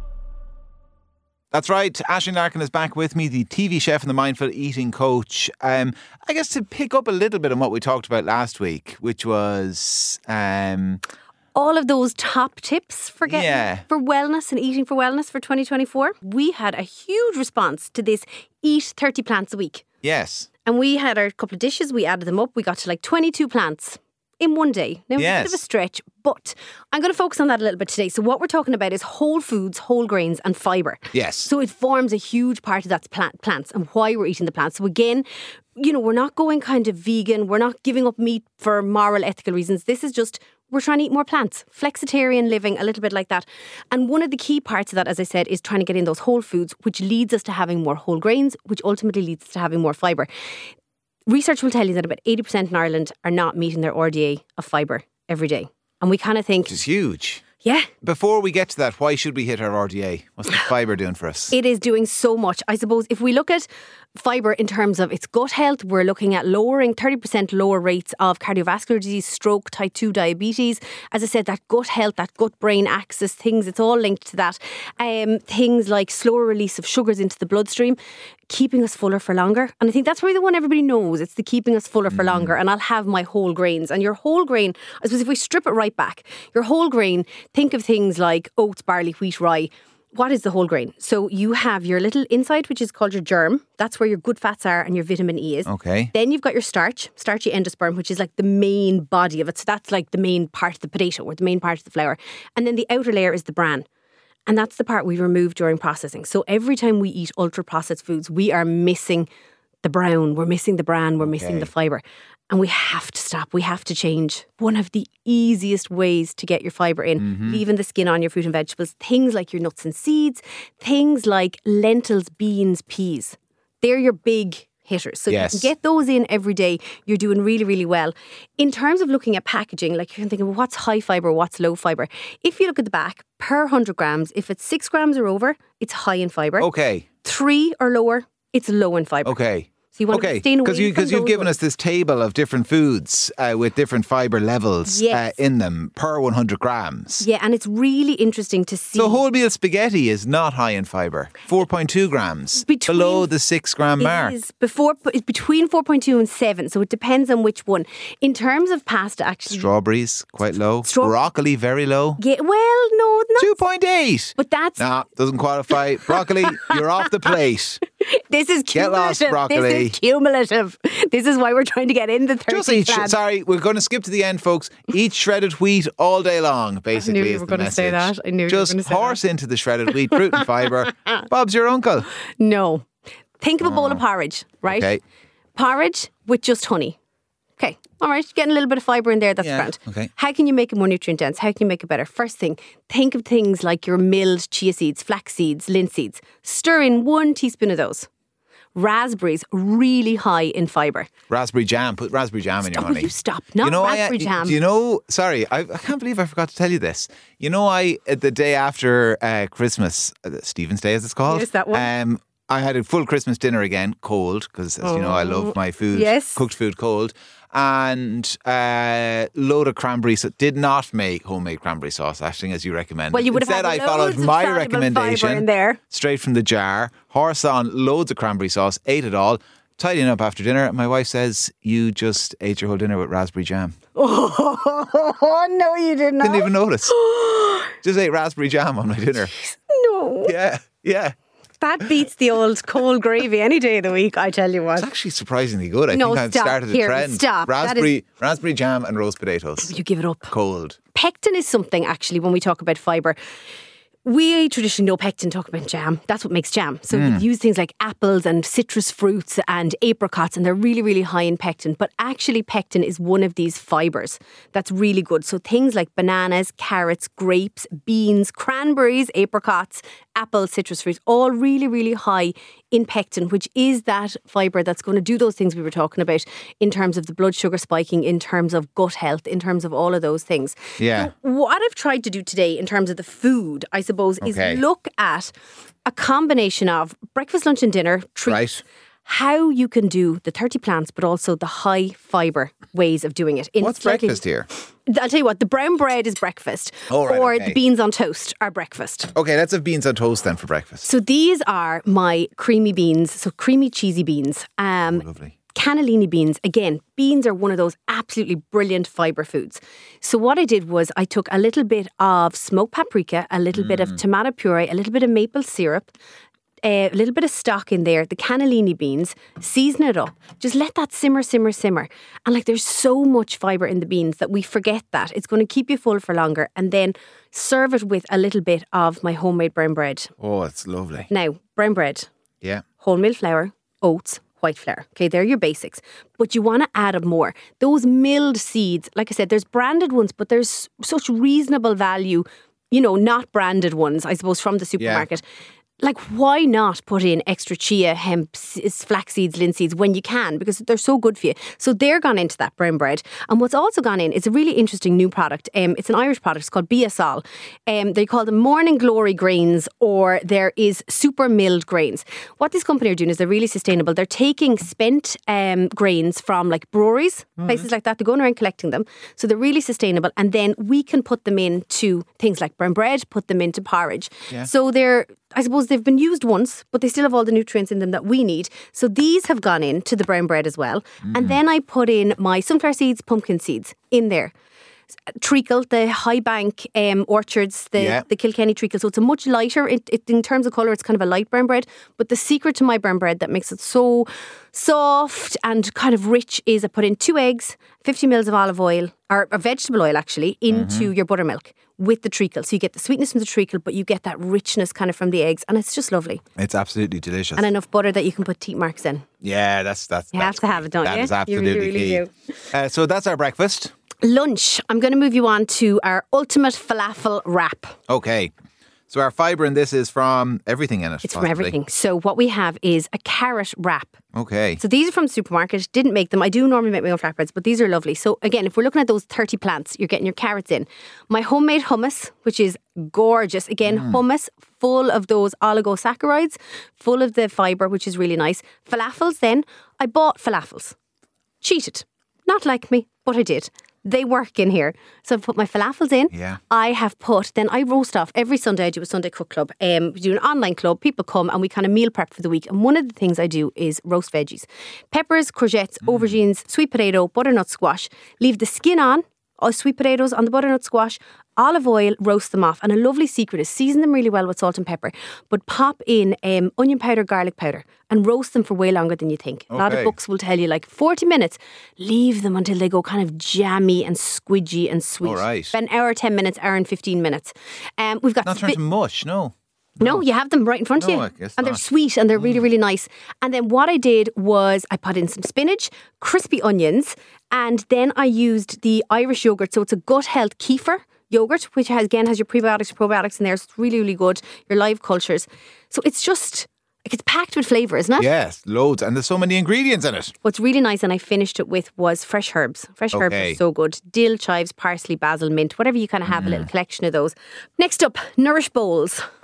That's right. Ashley Larkin is back with me, the TV chef and the mindful eating coach. Um, I guess to pick up a little bit on what we talked about last week, which was um, all of those top tips for getting Yeah. for wellness and eating for wellness for 2024. We had a huge response to this eat 30 plants a week. yes, And we had our couple of dishes, we added them up, we got to like 22 plants in one day. Now, it's a bit Yes. of a stretch, but I'm going to focus on that a little bit today. So, what we're talking about is whole foods, whole grains, and fiber. Yes. So, it forms a huge part of that's plant, plants and why we're eating the plants. So, again, you know, we're not going kind of vegan, we're not giving up meat for moral, ethical reasons. This is just we're trying to eat more plants, flexitarian living, a little bit like that. And one of the key parts of that, as I said, is trying to get in those whole foods, which leads us to having more whole grains, which ultimately leads to having more fiber. Research will tell you that about 80% in Ireland are not meeting their RDA of fibre every day. And we kind of think, which is huge. yeah, Before we get to that, why should we hit our RDA? What's the fibre doing for us? It is doing so much. I suppose if we look at fibre in terms of its gut health, we're looking at lowering 30% lower rates of cardiovascular disease, stroke, type 2 diabetes. As I said, that gut health, that gut brain axis things, it's all linked to that. Um, things like slower release of sugars into the bloodstream, keeping us fuller for longer. And I think that's probably the one everybody knows. It's the keeping us fuller for longer. And I'll have my whole grains. And your whole grain, I suppose if we strip it right back, your whole grain, think of things like oats, barley, wheat, rye what is the whole grain? So you have your little inside, which is called your germ. That's where your good fats are and your vitamin E is. Okay. Then you've got your starch, starchy endosperm, which is like the main body of it. So that's like the main part of the potato or the main part of the flour. And then the outer layer is the bran. And that's the part we remove during processing. So every time we eat ultra processed foods, we are missing the brown, we're missing the bran, we're missing the fiber. And we have to stop, we have to change. One of the easiest ways to get your fiber in, leaving the skin on your fruit and vegetables, things like your nuts and seeds, things like lentils, beans, peas. They're your big hitters. So you Yes. can get get those in every day, you're doing really, really well. In terms of looking at packaging, like you can think of what's high fiber, what's low fiber. If you look at the back, per 100 grams, if it's six grams or over, it's high in fiber. Okay. Three or lower, it's low in fiber. Oh. Okay. So you want Okay, to stay away because you, from because you've those given ones. us this table of different foods uh, with different fibre levels Yes. uh, in them per 100 grams. Yeah, and it's really interesting to see. So wholemeal spaghetti is not high in fibre, 4.2 grams, Between- below the 6 gram It mark. is before it's between 4.2 and 7 so it depends on which one in terms of pasta actually Strawberries, quite low. Straw- Broccoli, very low. yeah well no not 2.8. but that's Nah, doesn't qualify. Broccoli, you're off the plate. This is Get cumulative. lost, broccoli. This is cumulative. This is why we're trying to get in the 30 Just eat. plan. Sorry, we're going to skip to the end, folks. Eat shredded wheat all day long, basically. you is were the gonna say message. that. I knew you were Just gonna say that. horse into the shredded wheat, fruit and fibre. Bob's your uncle. No. Think of a bowl of porridge, right? Ah, Okay. Porridge with just honey. Okay. All right. You're getting a little bit of fiber in there. That's Yeah, grand. okay. How can you make it more nutrient dense? How can you make it better? First thing, think of things like your milled chia seeds, flax seeds, linseeds. Stir in one teaspoon of those. Raspberries, really high in fiber. Raspberry jam. Put raspberry jam in your Oh, honey. you stop. Not I- uh, raspberry jam. You know, sorry, I, I can't believe I forgot to tell you this. You know, I uh, the day after uh, Christmas, uh, Stephen's Day, as it's called. Yes, that one. Um, I had a full Christmas dinner again, cold, because as you know, I love my food, Oh, Yes. cooked food cold, and uh, load of cranberry. So did not make homemade cranberry sauce, actually, as you recommended. Well, you would have Instead, had I followed loads of my soluble fibre recommendation in there. straight from the jar. Horse on loads of cranberry sauce, ate it all, tidying up after dinner. And my wife says, You just ate your whole dinner with raspberry jam. oh, no, you did not. Didn't even notice. just ate raspberry jam on my dinner. No. Yeah, yeah. That beats the old cold gravy any day of the week, I tell you It's what. actually surprisingly good. I No, think I've stop, started a Kieran, trend. stop. That is- Raspberry, raspberry jam and roast potatoes. You give it up. Cold. Pectin is something, actually, when we talk about fibre. We traditionally know pectin, talk about jam. That's what makes jam. So you use things like apples and citrus fruits and apricots, and they're really, really high in pectin. But actually, pectin is one of these fibres that's really good. So things like bananas, carrots, grapes, beans, cranberries, apricots, apples, citrus fruits, all really, really high in pectin, which is that fibre that's going to do those things we were talking about in terms of the blood sugar spiking, in terms of gut health, in terms of all of those things. Yeah. So what I've tried to do today in terms of the food, I suppose, Okay. is look at a combination of breakfast, lunch, and dinner treats. Right. How you can do the 30 plants, but also the high fiber ways of doing it. In What's slightly- breakfast here? I'll tell you what, the brown bread is breakfast, Oh, right, or okay. the beans on toast are breakfast. Okay, let's have beans on toast then for breakfast. So these are my creamy beans, so creamy cheesy beans. Um, Lovely. cannellini beans again beans are one of those absolutely brilliant fiber foods so what i did was i took a little bit of smoked paprika a little bit of tomato puree a little bit of maple syrup a little bit of stock in there the cannellini beans season it up just let that simmer simmer simmer and like there's so much fiber in the beans that we forget that it's going to keep you full for longer and then serve it with a little bit of my homemade brown bread Oh, it's lovely. now brown bread Yeah. wholemeal flour, oats, white flour. Okay, they're your basics. But you want to add up more. Those milled seeds, like I said, there's branded ones, but there's such reasonable value, you know, not branded ones, I suppose, from the supermarket. Like, why not put in extra chia, hemp, s- flax seeds, linseeds when you can? Because they're so good for you. So they're gone into that brown bread. And what's also gone in is a really interesting new product. Um, it's an Irish product. It's called BSL. Um, they call them Morning Glory grains, or there is super milled grains. What this company are doing is they're really sustainable. They're taking spent um, grains from like breweries, places like that. They're going around collecting them. So they're really sustainable. And then we can put them into things like brown bread, put them into porridge. So they're, I suppose, they've been used once, but they still have all the nutrients in them that we need. So these have gone in to the brown bread as well. And then I put in my sunflower seeds, pumpkin seeds in there. Treacle, the High Bank um, orchards, the, Yeah. the Kilkenny treacle. So it's a much lighter, it, it, in terms of colour, it's kind of a light brown bread. But the secret to my brown bread that makes it so soft and kind of rich is I put in two eggs, 50 mils of olive oil, or, or vegetable oil actually, into your buttermilk with the treacle. So you get the sweetness from the treacle, but you get that richness kind of from the eggs. And it's just lovely. It's absolutely delicious. And enough butter that you can put teat marks in. yeah, that's that's. You that's have to have it, don't That you? is You really, absolutely really key. Uh, so that's our breakfast. Lunch. I'm going to move you on to our ultimate falafel wrap. Okay. So our fibre in this is from everything in it. It's from possibly. everything. So what we have is a carrot wrap. Okay. So these are from the supermarket. Didn't make them. I do normally make my own flatbreads, but these are lovely. So again, if we're looking at those thirty plants, you're getting your carrots in. My homemade hummus, which is gorgeous. Again, hummus full of those oligosaccharides, full of the fiber, which is really nice. Falafels. Then I bought falafels. Cheated. Not like me, but I did. They work in here. So I've put my falafels in. Yeah. I have put, then I roast off every Sunday. I do a Sunday cook club. Um, we do an online club. People come and we kind of meal prep for the week. And one of the things I do is roast veggies peppers, courgettes, aubergines, sweet potato, butternut squash. Leave the skin on, or sweet potatoes on the butternut squash, olive oil, roast them off. And a lovely secret is season them really well with salt and pepper, but pop in um, onion powder, garlic powder, and roast them for way longer than you think. A lot of Okay. books will tell you like 40 minutes. Leave them until they go kind of jammy and squidgy and sweet. All right. About an hour, 10 minutes, hour and 15 minutes. Um, we've got Not turn spi- to mush. No. no, you have them right in front No, of you. I guess and they're not. Mm. sweet and they're really, really nice. And then what I did was I put in some spinach, crispy onions, and then I used the Irish yogurt. So it's a gut health kefir yogurt, which has, again has your prebiotics, probiotics in there. So it's really, really good. Your live cultures. So it's just, like, it's packed with flavour, isn't it? Yes, loads, and there's so many ingredients in it. What's really nice, and I finished it with, was fresh herbs. Fresh herbs Okay. are so good. Dill, chives, parsley, basil, mint, whatever you kind of have, a Mm. little collection of those. Next up, nourish bowls.